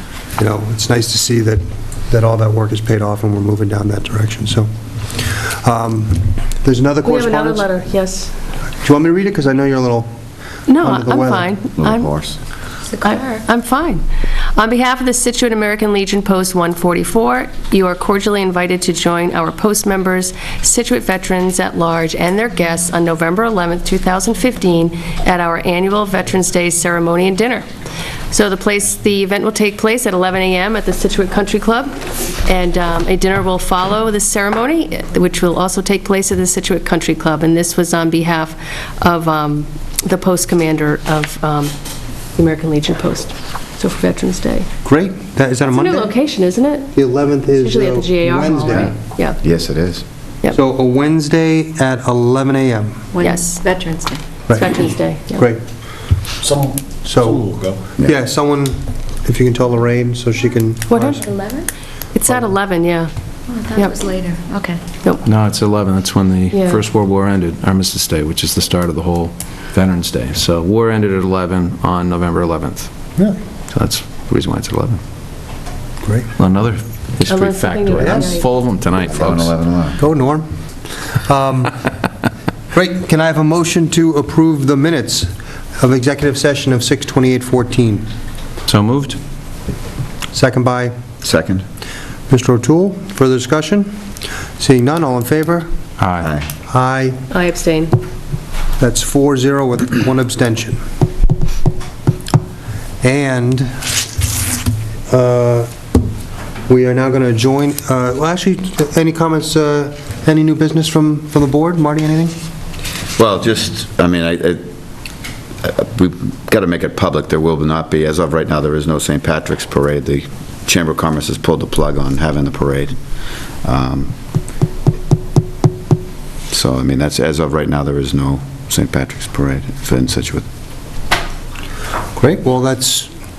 you know, it's nice to see that, that all that work is paid off and we're moving down that direction, so. um, There's another We have another correspondence? letter, yes. Do you want me to read it? Because I know you're a little... No, Under the I'm weather. fine. Little I'm- horse. I- I'm fine. On behalf of the Situate American Legion Post 144, you are cordially invited to join our post members, Situate veterans at large, and their guests on November 11th, 2015, at our annual Veterans Day ceremony and dinner. So the place, the event will take place at 11 a.m. at the Situate Country Club, and um, a dinner will follow the ceremony, which will also take place at the Situate Country Club. And this was on behalf of um, the post commander of um, the American Legion Post, so for Veterans Day. Great. That- Is that a It's a Monday? new location, isn't it? The 11th is Usually at the uh, GAR Hall, Wednesday. right? Yeah, Yes, it is. Yep. So a Wednesday at 11 a.m. When Yes. Veterans Day. it's Veterans Day. yeah. Great. Some, So- some will go. Yeah, someone, if you can tell Lorraine, so she can... What time? 11? It's at 11, yeah. Oh, I thought Yep. it was later. Okay. No, it's 11, that's when Yeah. the First World War ended, Armistice Day, which is the start of the whole Veterans Day. So war ended at 11 on November 11th. Yeah, So that's the reason why it's 11. Great. Well, Another history Unless something factoid. I'm is- full of them tonight, Eleven, folks. eleven, eleven. Go, Norm. Um, Great. Can I have a motion to approve the minutes of executive session of 6:28:14? So moved? Second by Second? Mr. O'Toole. Further discussion? Seeing none, all in favor? Aye. Aye. I abstain. That's 4-0 with one abstention. And uh, we are now going to join, uh, well, actually, any comments, uh, any new business from, from the board? Marty, anything? Well, just, I mean, I, I- I- we've got to make it public, there will not be, as of right now, there is no St. Patrick's Parade. The Chamber of Commerce has pulled the plug on having the parade. Um, So, I mean, that's, as of right now, there is no St. Patrick's Parade in Situate. Great. Well, that's